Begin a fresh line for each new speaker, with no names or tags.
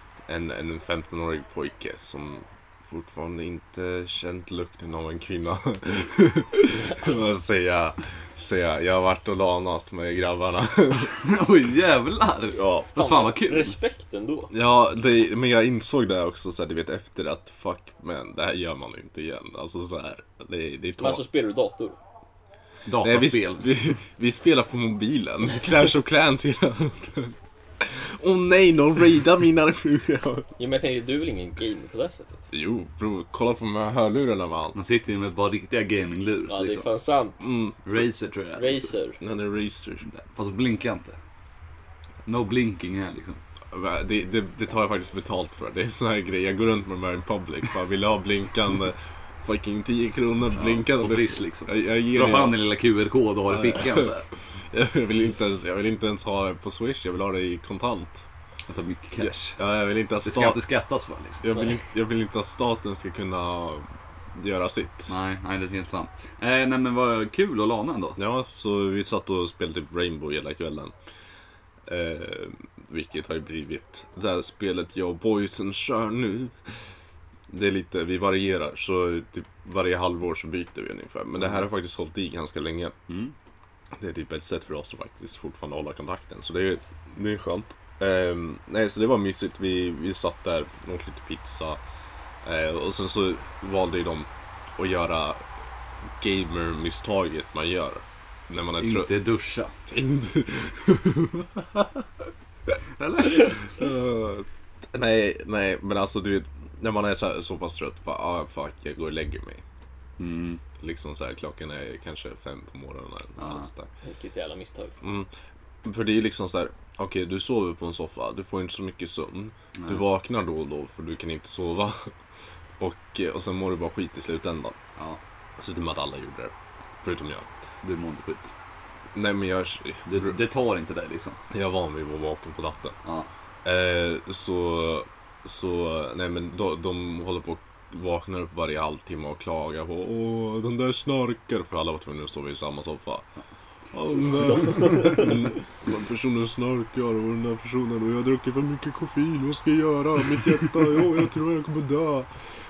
en, en 15-årig pojke som fortfarande inte känt lukten av en kvinna. Vad säga, säga, jag har varit och lanat med grabbarna.
Oj, jävlar!
ja.
Fast fan vad kul.
Respekt ändå.
Ja, det, men jag insåg det också så här, du vet efter att fuck men det här gör man inte igen. Alltså så här, det, det är
Men alltså
tå-
spelar du dator?
Nej, vi,
Eh,
Dataspel.
vi, vi spelar på mobilen. Clash of Clans hela Åh nej, de raidar mina hörlurar.
Ja, men jag tänkte, du är väl ingen gamer på det här sättet?
Jo, bror. Kolla på de här hörlurarna med allt.
Man sitter ju med ett par riktiga gaminglurs
Ja, det är
liksom.
fan sant.
Mm.
Razer tror jag. liksom.
Razer.
Den är racer.
Fast blinka inte. No blinking här liksom.
Va, Det, det, det tar jag faktiskt betalt för. Det är en sån här grej. Jag går runt med de här i public. Bara vill ha blinkande. Fucking 10 kronor blinkande.
på Swish, liksom.
Jag, jag ger
Dra
er-
fram din lilla QR-kod och ha i fickan så här.
jag vill, inte ens, jag vill inte ens ha det på swish. Jag vill ha det i kontant.
Jag tar mycket cash.
Ja, jag vill inte att
Det ska
stat,
inte skattas va liksom.
jag vill, inte- jag vill inte att staten ska kunna göra sitt.
Nej, nej det är helt sant. Eh, nej men vad kul och lana ändå.
Ja, så vi satt och spelade typ Rainbow hela kvällen. Eh, vilket har ju blivit det här spelet jag och boysen kör nu. Det är lite, vi varierar, så typ varje halvår så byter vi ungefär. Men det här har faktiskt hållit i ganska länge.
Mm.
Det är typ ett sätt för oss att faktiskt fortfarande hålla kontakten, så det är, det är skönt. Ehm, nej, så det var mysigt. Vi, vi satt där, åt lite pizza. Eh, och sen så valde ju de att göra gamer-misstaget man gör. När man är trött.
Inte duscha.
Inte. Eller? nej, nej, men alltså du vet, när man är så, här, så pass trött, bara ah, fuck, jag går och lägger mig.
Mm.
Liksom så här, klockan är kanske fem på morgonen eller
Ja.
något sånt där.
Vilket jävla misstag.
För det är ju liksom så här, okej du sover på en soffa, du får inte så mycket sömn. Du vaknar då och då för du kan inte sova. Och, eh, och sen mår du bara skit i slutändan.
Ja,
Så det med att alla gjorde det. Förutom jag.
du mår inte skit.
Nej men jag,
Det, det tar inte dig liksom.
jag är van vid att vara vaken på natten.
Ja.
Eh, så, så, nej men de, de håller på och vaknar upp varje halvtimme och klagar på Åh, den där snarkar. För alla var tvungna att sova i samma soffa. Ja, den där den- den personen snarkar och den där personen och jag dricker för mycket koffein. Vad ska jag göra? Mitt hjärta, ja, jag tror jag kommer dö.